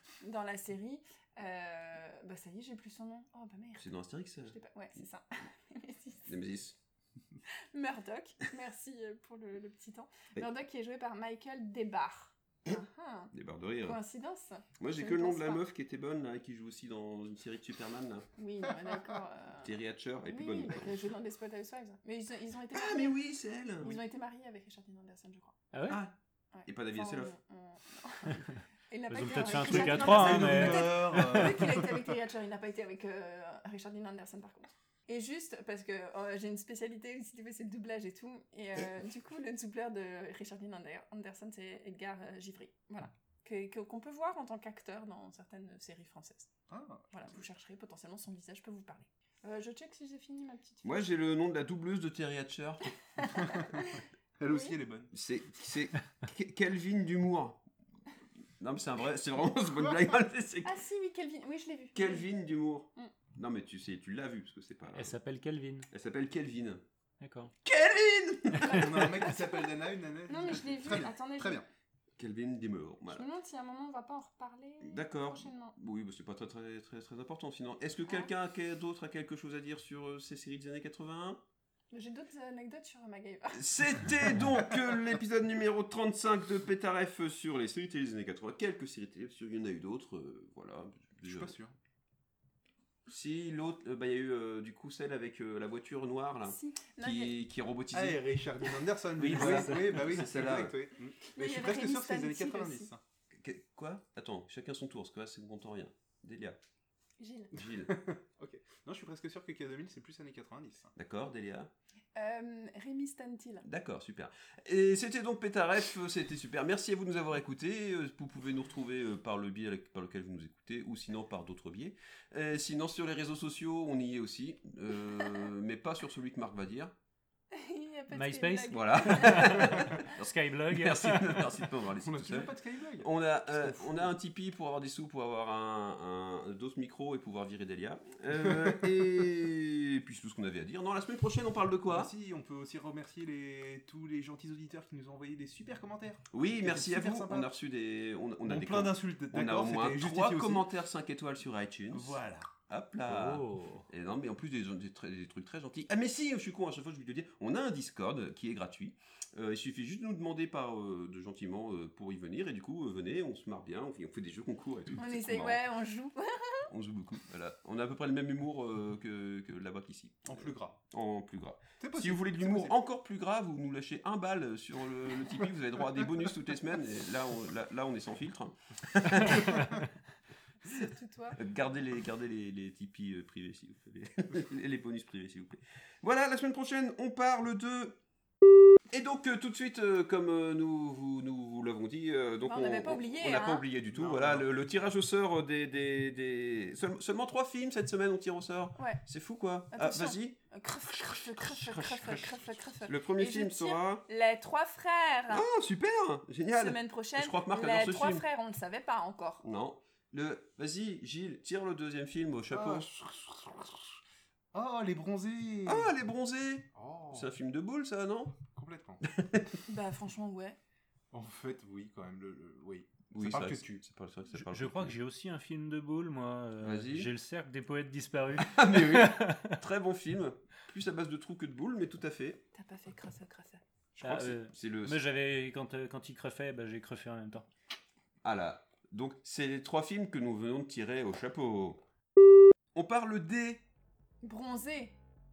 dans la série. euh, bah, ça y est, j'ai plus son nom. Oh, bah merde. C'est dans Astérix, ça Je l'ai pas... Ouais, c'est ça. Némésis. Nemesis. Murdoch. Merci euh, pour le, le petit temps. Oui. Murdoch qui est joué par Michael Debar. Ah, ah. Des barres de rire. Coïncidence Moi, j'ai je que le ne nom de pense la pas. meuf qui était bonne, là, qui joue aussi dans une série de Superman, là. Oui, non, mais d'accord. euh, Terry Hatcher, elle est Oui, plus bonne. bah, elle a joué dans Desperate Housewives. Mais ils, ont- ils ont été Ah, mais oui, c'est elle Ils ont été mariés avec Richard Dean Anderson, je crois. Ah ouais Ah, Ouais. et pas David Enfin, Hasselhoff. on- on- Oh, non. Il n'a Ils pas ont peut-être été avec fait un Richard truc Dean à trois, hein, Anderson. mais- Peut-être- L'horreur, euh, peut-être qu'il a été avec Terry Hatcher, il n'a pas été avec euh, Richard Dean Anderson par contre. Et juste parce que euh, j'ai une spécialité si tu veux, c'est le doublage et tout. Et euh, du coup, le doubleur de Richard Dean Ander- Anderson, c'est Edgar euh, Givry. Voilà. Que- que- Qu'on peut voir en tant qu'acteur dans certaines séries françaises. Ah, Voilà, vous chercherez potentiellement son visage, peut vous parler. Euh, je check si j'ai fini ma petite. Moi, j'ai le nom de la doubleuse de Terry Hatcher. Elle aussi, Oui. elle est bonne. C'est c'est Ke- Kelvin Dumour. Non, mais c'est un vrai, c'est vraiment une bonne blague. C'est Ah si, oui, Kelvin. Oui, je l'ai vu. Kelvin Dumour. Mm. Non, mais tu sais, tu l'as vu parce que c'est pas. Elle s'appelle Calvin. Elle s'appelle Kelvin. D'accord. Kelvin On a un mec qui s'appelle Dana, une nana. Non, mais je l'ai vu. Très bien. Attendez, Très je- bien. Kelvin Dumour. Voilà. Je me demande si à un moment on va pas en reparler D'accord. prochainement. Oui, bah, c'est pas très, très, très, très important sinon. Est-ce que Ah. quelqu'un a que- d'autre a quelque chose à dire sur euh, ces séries des années 80 J'ai d'autres anecdotes sur MacGyver. C'était donc euh, l'épisode numéro 35 de Pétaref sur les séries télé des années 80. Quelques séries télé, parce qu'il y en a eu d'autres. euh, voilà. Je suis pas sûr. Si, l'autre, euh, bah, il y a eu euh, du coup celle avec euh, la voiture noire là, Si. Non, il y a- qui, qui est robotisée. Ah, et Richard Dean Anderson. Oui, oui, voilà. oui, bah oui, C'est c'est celle-là, celle-là. il Mais je y suis avait presque Rémi sûr que c'est les années Stanfield 90. aussi. Que- Quoi Attends, chacun son tour, parce que là, c'est ne compte en rien. Delia. Gilles. Gilles. ok. Non, je suis presque sûr que K2000, c'est plus années 90. D'accord, Delia Euh, Rémi Stantil. D'accord, super. Et c'était donc Pétaref, euh, c'était super. Merci à vous de nous avoir écoutés. Euh, Vous pouvez nous retrouver euh, par le biais par lequel vous nous écoutez, ou sinon par d'autres biais. Euh, sinon, sur les réseaux sociaux, on y est aussi, euh, mais pas sur celui que Marc va dire. Il y a pas de MySpace Skyblog. Voilà. Skyblog. Merci, merci de pas avoir laissé On a tout toujours seul. pas de Skyblog. On a, euh, on a un Tipeee pour avoir des sous, pour avoir un, un d'autres micros et pouvoir virer Delia. Euh, et puis c'est tout ce qu'on avait à dire. Non, la semaine prochaine, on parle de quoi Aussi, Bah, on peut aussi remercier les... tous les gentils auditeurs qui nous ont envoyé des super commentaires. Oui, C'était merci à super vous. sympa. On a reçu des. On, on a Bon, des plein com- d'insultes, On a d'accord, au moins c'était justifié 3 aussi. commentaires 5 étoiles sur iTunes. Voilà. Hop là. Oh. Et non, mais en plus des, des tr- des trucs très gentils. Ah, mais si, je suis con, à chaque fois je vais te le dire. On a un Discord qui est gratuit. Euh, il suffit juste de nous demander par, euh, de gentiment euh, pour y venir. Et du coup, euh, venez, on se marre bien, on fait, on fait des jeux concours et tout. On C'est essaye, trop marrant. ouais, on joue. On joue beaucoup. Voilà. On a à peu près le même humour euh, que, que là-bas qu'ici. En plus gras. En plus grave. C'est Si possible, vous voulez de c'est l'humour possible. encore plus grave, vous nous lâchez un bal sur le, le Tipeee, vous avez droit à des bonus toutes les semaines. Et là, on, là, là, on est sans filtre. Surtout toi. Gardez les, gardez les, les Tipeee euh, privés, s'il vous plaît. les, les bonus privés, s'il vous plaît. Voilà, la semaine prochaine, on parle de. Et donc, euh, tout de suite, euh, comme euh, nous vous, nous vous l'avons dit, euh, donc Bah, on n'avait pas oublié, on n'a pas hein. oublié du tout. Non, voilà, non. Le, le tirage au sort des. des, des- seul- seulement trois films cette semaine, on tire au sort. Ouais. C'est fou, quoi. Ah, Attention. Vas-y, Euh, Cref, cref, cref, cref, cref, cref. le premier Et je film tire sera. Les trois frères. Ah, super Génial Semaine prochaine. Je crois que Marc adore ce Les trois film. frères, on ne le savait pas encore. Non. Le... Vas-y, Gilles, tire le deuxième film au chapeau. Ah, Oh, les bronzés Ah, Les Bronzés Oh, C'est un film de boule, ça, non Complètement. Bah franchement, ouais. En fait, oui, quand même. Le, le- oui. Oui, ça c'est parle que vrai tu. C'est pas vrai que ça Je, parle je que crois de que j'ai aussi un film de boule, moi. euh, Vas-y. J'ai le cercle des poètes disparus. Ah, mais oui Très bon film. Plus à base de trous que de boules, mais tout à fait. T'as pas fait crasse crasse. Je crois Ah, que c'est- euh, c'est le. Moi, j'avais quand, euh, quand il creffait, bah, j'ai creffé en même temps. Ah là. Donc, c'est les trois films que nous venons de tirer au chapeau. On parle des. Bronzé.